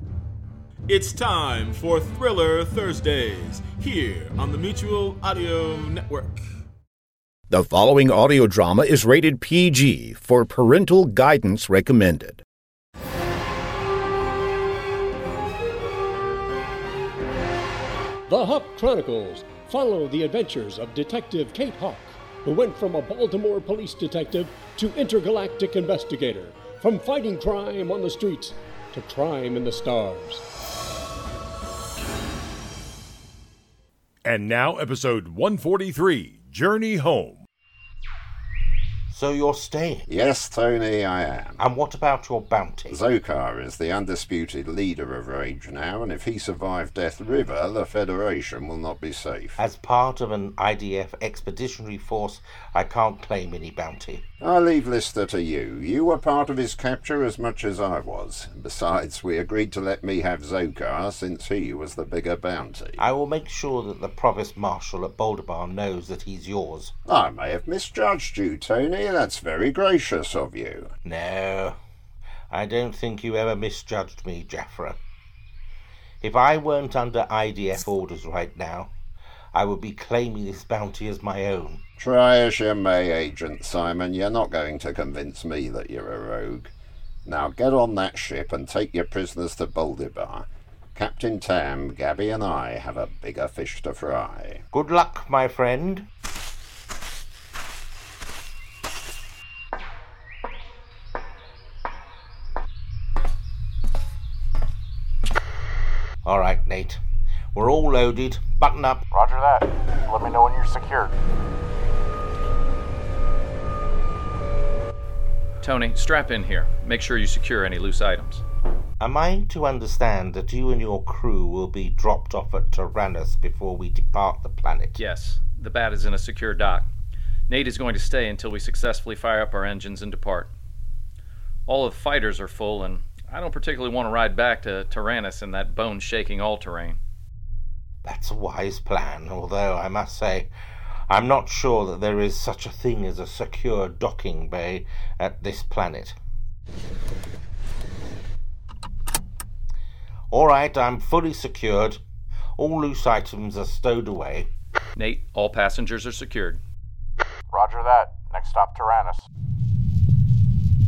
It's time for Thriller Thursdays here on the Mutual Audio Network. The following audio drama is rated PG for parental guidance recommended. The Hawk Chronicles follow the adventures of Detective Kate Hawk, who went from a Baltimore police detective to intergalactic investigator, from fighting crime on the streets to crime in the stars. And now, episode 143 Journey Home. So you're staying? Yes, Tony, I am. And what about your bounty? Zokar is the undisputed leader of Rage now, and if he survived Death River, the Federation will not be safe. As part of an IDF expeditionary force, I can't claim any bounty. I leave Lister to you. You were part of his capture as much as I was. Besides, we agreed to let me have Zokar since he was the bigger bounty. I will make sure that the Provost Marshal at Boldabar knows that he's yours. I may have misjudged you, Tony. That's very gracious of you. No, I don't think you ever misjudged me, Jaffra. If I weren't under IDF orders right now, I would be claiming this bounty as my own. Try as you may, Agent Simon, you're not going to convince me that you're a rogue. Now get on that ship and take your prisoners to Boldibar. Captain Tam, Gabby, and I have a bigger fish to fry. Good luck, my friend. All right, Nate. We're all loaded. Button up. Roger that. Let me know when you're secured. Tony, strap in here. Make sure you secure any loose items. Am I to understand that you and your crew will be dropped off at Tyrannus before we depart the planet? Yes, the bat is in a secure dock. Nate is going to stay until we successfully fire up our engines and depart. All of the fighters are full, and I don't particularly want to ride back to Tyrannus in that bone shaking all terrain. That's a wise plan, although I must say, I'm not sure that there is such a thing as a secure docking bay at this planet. All right, I'm fully secured. All loose items are stowed away. Nate, all passengers are secured. Roger that. Next stop, Tyrannus.